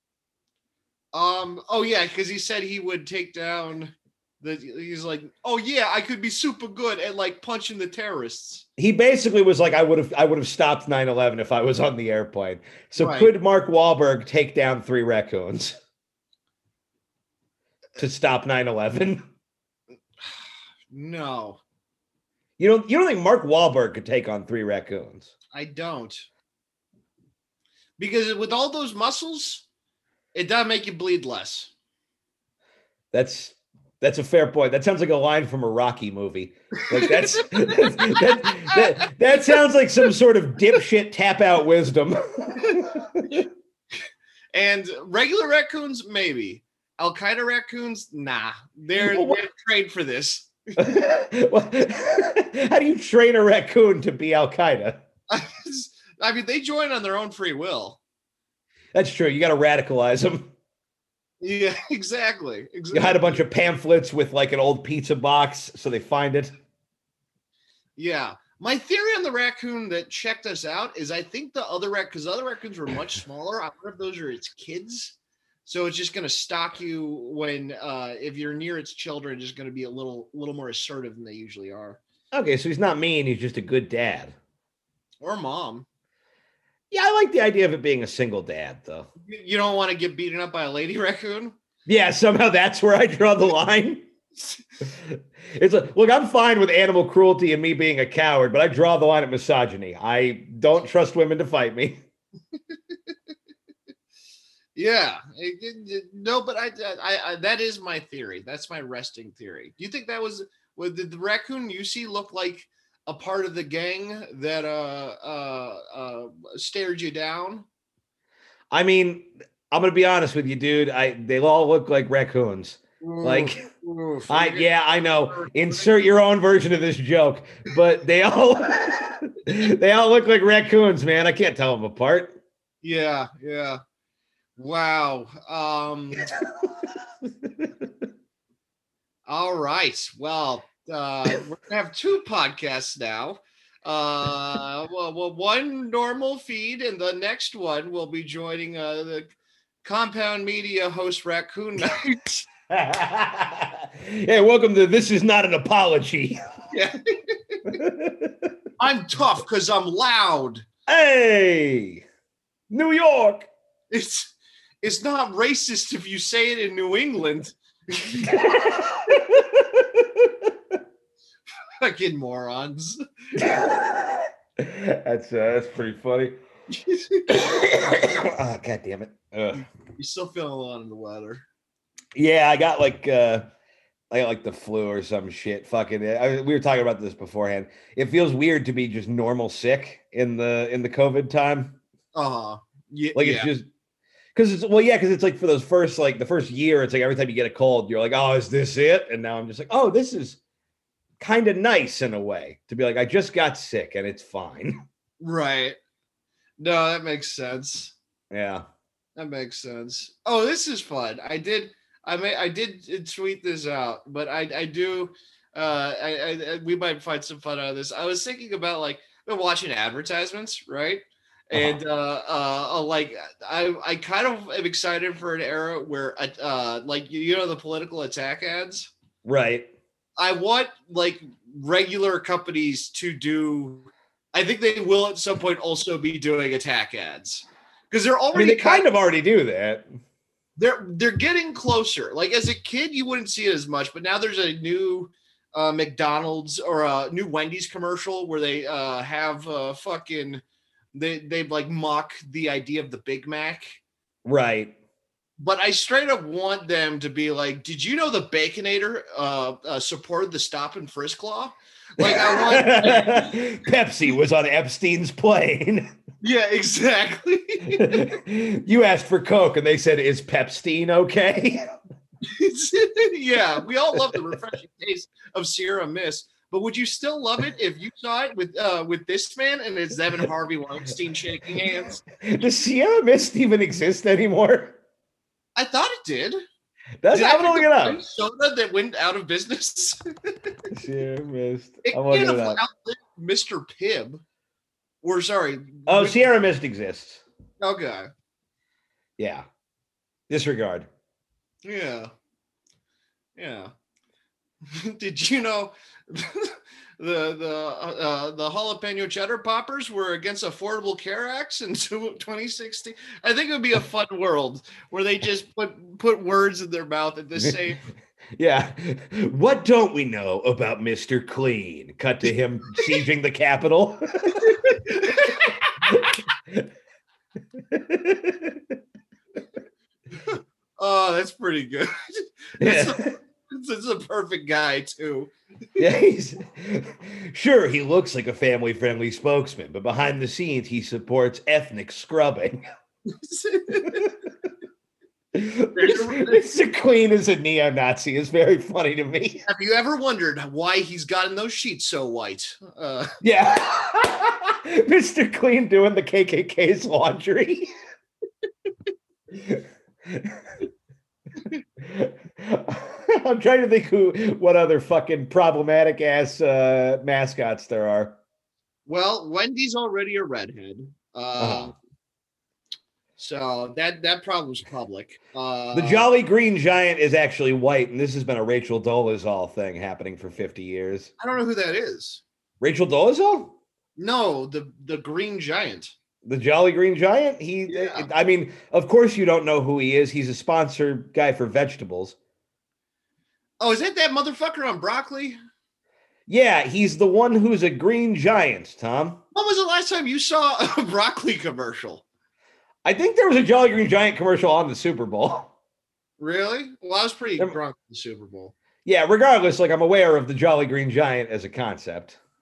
Um. Oh yeah, because he said he would take down the. He's like, oh yeah, I could be super good at like punching the terrorists. He basically was like, I would have I would have stopped 9-11 if I was on the airplane. So Right. could Mark Wahlberg take down three raccoons to stop 9-11? No, You don't you don't think Mark Wahlberg could take on three raccoons? I don't. Because with all those muscles, it does make you bleed less. That's that's a fair point. That sounds like a line from a Rocky movie. Like that's that, that, that sounds like some sort of dipshit tap out wisdom. And regular raccoons, maybe. Al Qaeda raccoons, nah, they're, Well, what- they're trained for this. Well, How do you train a raccoon to be Al Qaeda? I mean, they join on their own free will. That's true. You got to radicalize them. Yeah, exactly. You hide Exactly. a bunch of pamphlets with like an old pizza box so they find it. Yeah. My theory on the raccoon that checked us out is I think the other rac because other raccoons were much smaller. I wonder if those are its kids. So it's just gonna stalk you when uh if you're near its children, it's just gonna be a little little more assertive than they usually are. Okay, so he's not mean. He's just a good dad. Or mom. Yeah, I like the idea of it being a single dad, though. You you don't want to get beaten up by a lady raccoon. Yeah, somehow that's where I draw the line. It's like, look, I'm fine with animal cruelty and me being a coward, but I draw the line at misogyny. I don't trust women to fight me. Yeah. It- it- it- no, but I, I I that is my theory. That's my resting theory. Do you think that was well, did the raccoon you see look like a part of the gang that uh uh uh stared you down? I mean, I'm gonna be honest with you, dude. I they all look like raccoons. Like, Oof. I yeah, I know. Insert your own version of this joke, but they all they all look like raccoons, man. I can't tell them apart. Yeah, yeah. Wow. Um All right. Well, uh, we're gonna have two podcasts now. Uh, well, well, one normal feed, and the next one will be joining uh, the Compound Media host Raccoon Night. hey, welcome to this is not an apology. Yeah. I'm tough because I'm loud. hey, New York. It's it's not racist if you say it in New England. Fucking morons. that's uh, that's pretty funny. you oh, God damn it. Ugh. still feeling a lot in the weather. Yeah, I got like uh I got like the flu or some shit. Fucking, I, we were talking about this beforehand. It feels weird to be just normal sick in the in the COVID time. Uh huh. Yeah. Like yeah. it's just because it's well, yeah, because it's like for those first like the first year, it's like every time you get a cold, you're like, oh, is this it? And now I'm just like, oh, this is kind of nice in a way to be like, I just got sick and it's fine. right. No, that makes sense. Yeah. That makes sense. Oh, this is fun. I did. I may. I did uh, tweet this out, but I. I do. Uh, I, I, I. We might find some fun out of this. I was thinking about like I've been watching advertisements, right? And uh, uh, uh, like I, I kind of am excited for an era where, uh, uh, like you know, the political attack ads. Right. I want like regular companies to do. I think they will at some point also be doing attack ads because they're I already mean, they kind kind of already do that. they're they're getting closer. Like as a kid, you wouldn't see it as much, but now there's a new uh, McDonald's or a new Wendy's commercial where they uh, have uh, fucking they they like mock the idea of the Big Mac. Right. But I straight up want them to be like, "Did you know the Baconator uh, uh, supported the stop and frisk law?" Like I want, Pepsi was on Epstein's plane. yeah, exactly. you asked for Coke and they said, Is Pepstein okay? yeah, we all love the refreshing taste of Sierra Mist, but would you still love it if you saw it with uh, with this man and it's Devin Harvey Weinstein shaking hands? Does Sierra Mist even exist anymore? I thought it did. That's Did I I'm gonna drink look it the up. one Soda that went out of business. Sierra Mist. It I'm can't looking have it up. outlived Mr. Pibb. Or sorry. Oh, Mr. Sierra Mist exists. Okay. Yeah. Disregard. Yeah. Yeah. Did you know the the uh, the jalapeno cheddar poppers were against Affordable Care Acts in 2016? I think it would be a fun world where they just put put words in their mouth at the same. Yeah. What don't we know about Mr. Clean? Cut to him sieging the Capitol. Oh, that's pretty good. That's the- This is a perfect guy too. Yeah, he's sure he looks like a family friendly spokesman, but behind the scenes, he supports ethnic scrubbing. Mr. Queen is a neo-Nazi. It's very funny to me. Have you ever wondered why he's gotten those sheets so white? Uh, Yeah. Mr. Clean doing the KKK's laundry. I'm trying to think who, what other fucking problematic ass uh, mascots there are. well, Wendy's already a redhead. Uh, Uh-huh. So that that problem's public. Uh, The Jolly Green Giant is actually white, and this has been a Rachel Dolezal thing happening for 50 years. I don't know who that is. Rachel Dolezal? No, the the Green Giant. The Jolly Green Giant? He, Yeah. I mean, of course you don't know who he is. He's a sponsor guy for vegetables. Oh, is that that motherfucker on broccoli? Yeah, he's the one who's a green giant, Tom. When was the last time you saw a broccoli commercial? I think there was a Jolly Green Giant commercial on the Super Bowl. Really? Well, I was pretty Em- drunk at the Super Bowl. Yeah, regardless, like I'm aware of the Jolly Green Giant as a concept.